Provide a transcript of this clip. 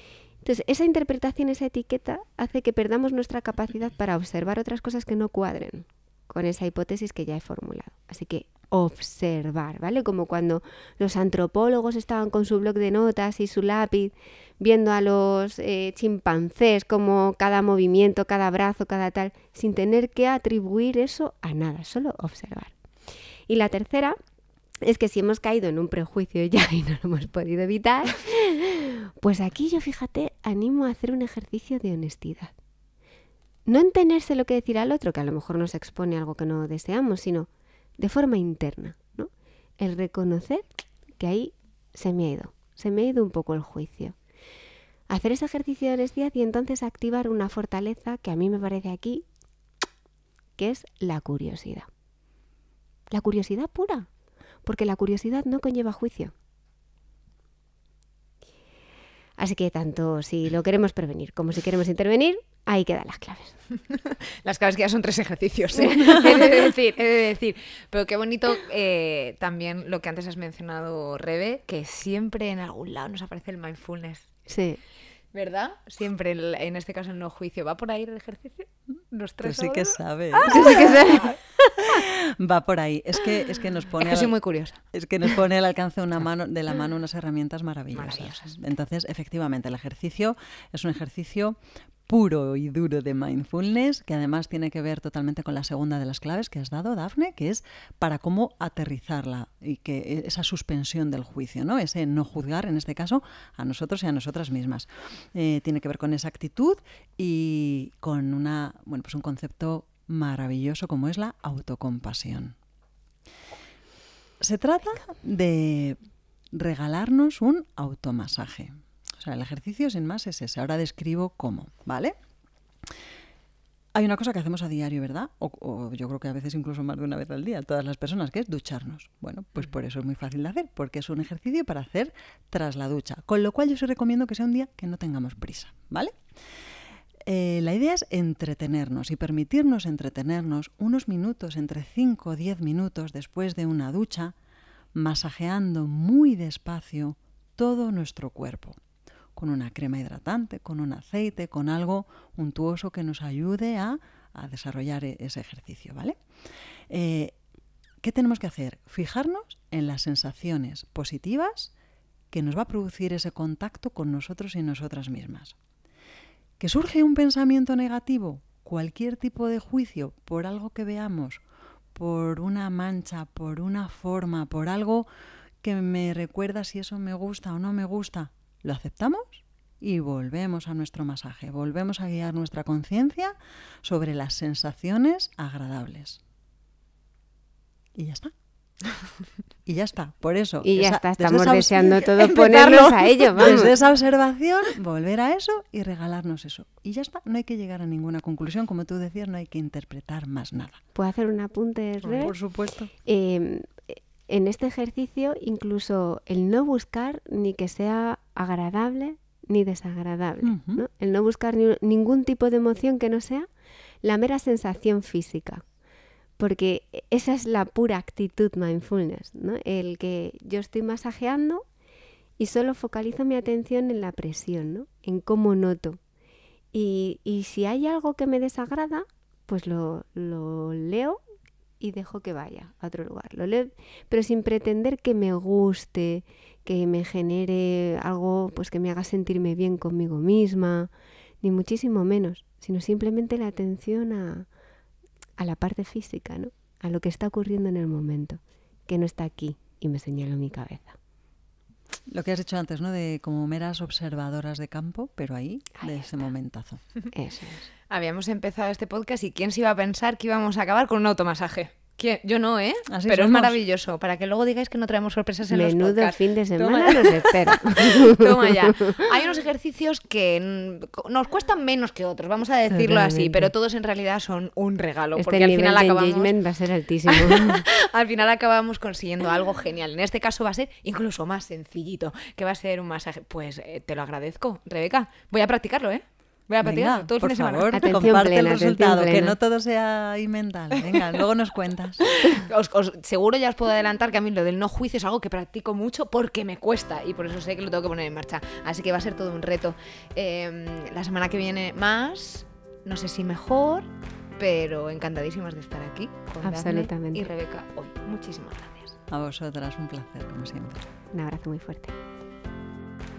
Entonces, esa interpretación, esa etiqueta, hace que perdamos nuestra capacidad para observar otras cosas que no cuadren con esa hipótesis que ya he formulado. Así que observar, ¿vale? Como cuando los antropólogos estaban con su blog de notas y su lápiz viendo a los eh, chimpancés como cada movimiento, cada brazo, cada tal, sin tener que atribuir eso a nada, solo observar. Y la tercera es que si hemos caído en un prejuicio ya y no lo hemos podido evitar, pues aquí yo fíjate, animo a hacer un ejercicio de honestidad. No en tenerse lo que decir al otro, que a lo mejor nos expone algo que no deseamos, sino de forma interna, ¿no? El reconocer que ahí se me ha ido, se me ha ido un poco el juicio. Hacer ese ejercicio de honestidad y entonces activar una fortaleza que a mí me parece aquí, que es la curiosidad. La curiosidad pura, porque la curiosidad no conlleva juicio. Así que tanto si lo queremos prevenir como si queremos intervenir, ahí quedan las claves. Las claves que ya son tres ejercicios, ¿eh? he, de decir, he de decir. Pero qué bonito eh, también lo que antes has mencionado, Rebe, que siempre en algún lado nos aparece el mindfulness. Sí. ¿Verdad? Siempre, el- en este caso, el no juicio. ¿Va por ahí el ejercicio? ¿Los Tú tres sí que sabes. Ah, Va por ahí. Es que, es que nos Es pone que soy al- muy curiosa. Es que nos pone al alcance de una mano, de la mano unas herramientas maravillosas. Maravillosas. Entonces, efectivamente, el ejercicio es un ejercicio puro y duro de mindfulness, que además tiene que ver totalmente con la segunda de las claves que has dado, Dafne, que es para cómo aterrizarla y que e, esa suspensión del juicio, ¿no? Ese no juzgar, en este caso, a nosotros y a nosotras mismas. Eh, tiene que ver con esa actitud y con una, bueno, pues un concepto maravilloso como es la autocompasión. Se trata de regalarnos un automasaje. Sea, el ejercicio sin más es ese. Ahora describo cómo, ¿vale? Hay una cosa que hacemos a diario, ¿verdad? O, yo creo que a veces incluso más de una vez al día, todas las personas, que es ducharnos. Bueno, pues por eso es muy fácil de hacer, porque es un ejercicio para hacer tras la ducha. Con lo cual yo os recomiendo que sea un día que no tengamos prisa, ¿vale? Eh, la idea es entretenernos y permitirnos entretenernos unos minutos, entre 5 o 10 minutos después de una ducha, masajeando muy despacio todo nuestro cuerpo, con una crema hidratante, con un aceite, con algo untuoso que nos ayude a, desarrollar e- ese ejercicio, ¿vale? Eh, ¿Qué tenemos que hacer? Fijarnos en las sensaciones positivas que nos va a producir ese contacto con nosotros y nosotras mismas. ¿Que surge un pensamiento negativo? Cualquier tipo de juicio por algo que veamos, por una mancha, por una forma, por algo que me recuerda si eso me gusta o no me gusta, ¿lo aceptamos? Y volvemos a nuestro masaje, volvemos a guiar nuestra conciencia sobre las sensaciones agradables. Y ya está. Y ya está. Por eso. Y ya esa- está, estamos esa deseando todo Empezarlo. ponernos a ello, vamos. Desde esa observación, volver a eso y regalarnos eso. Y ya está, no hay que llegar a ninguna conclusión. Como tú decías, no hay que interpretar más nada. ¿Puedo hacer un apunte, Re? Por supuesto. Eh, en este ejercicio, incluso el no buscar ni que sea agradable ni desagradable. ¿no? El no buscar ni- ningún tipo de emoción que no sea la mera sensación física. Porque esa es la pura actitud mindfulness, ¿no? El que yo estoy masajeando y solo focalizo mi atención en la presión, ¿no? En cómo noto. Y, y si hay algo que me desagrada, pues lo, lo leo y dejo que vaya a otro lugar. Lo leo, pero sin pretender que me guste, que me genere algo pues que me haga sentirme bien conmigo misma, ni muchísimo menos, sino simplemente la atención a, a la parte física, ¿no? A lo que está ocurriendo en el momento, que no está aquí y me señalo mi cabeza. Lo que has dicho antes, ¿no? De como meras observadoras de campo, pero ahí, Ahí de ese momentazo. Eso es. Habíamos empezado este podcast y quién se iba a pensar que íbamos a acabar con un automasaje. ¿Quién? Yo no, ¿eh? Así Pero es maravilloso, para que luego digáis que no traemos sorpresas en los Menudo podcasts. fin de Toma semana ya. nos espera. Toma ya. Hay unos ejercicios que nos cuestan menos que otros, vamos a decirlo así, pero todos en realidad son un regalo, Este porque al nivel final de acabamos engagement va a ser altísimo. al final acabamos consiguiendo algo genial. En este caso va a ser incluso más sencillito, que va a ser un masaje. Pues eh, te lo agradezco, Rebeca. Voy a practicarlo, ¿eh? Voy a practicar Venga, todo el por fin de semana. favor, Atención comparte plena, el resultado, que no todo sea ahí mental. Venga, luego nos cuentas. Os- os- seguro ya os puedo adelantar que a mí lo del no juicio es algo que practico mucho porque me cuesta y por eso sé que lo tengo que poner en marcha. Así que va a ser todo un reto. Eh, la semana que viene más, no sé si mejor, pero encantadísimas de estar aquí con Absolutamente. y Rebeca hoy. Muchísimas gracias. A vosotras, un placer, como siempre. Un abrazo muy fuerte.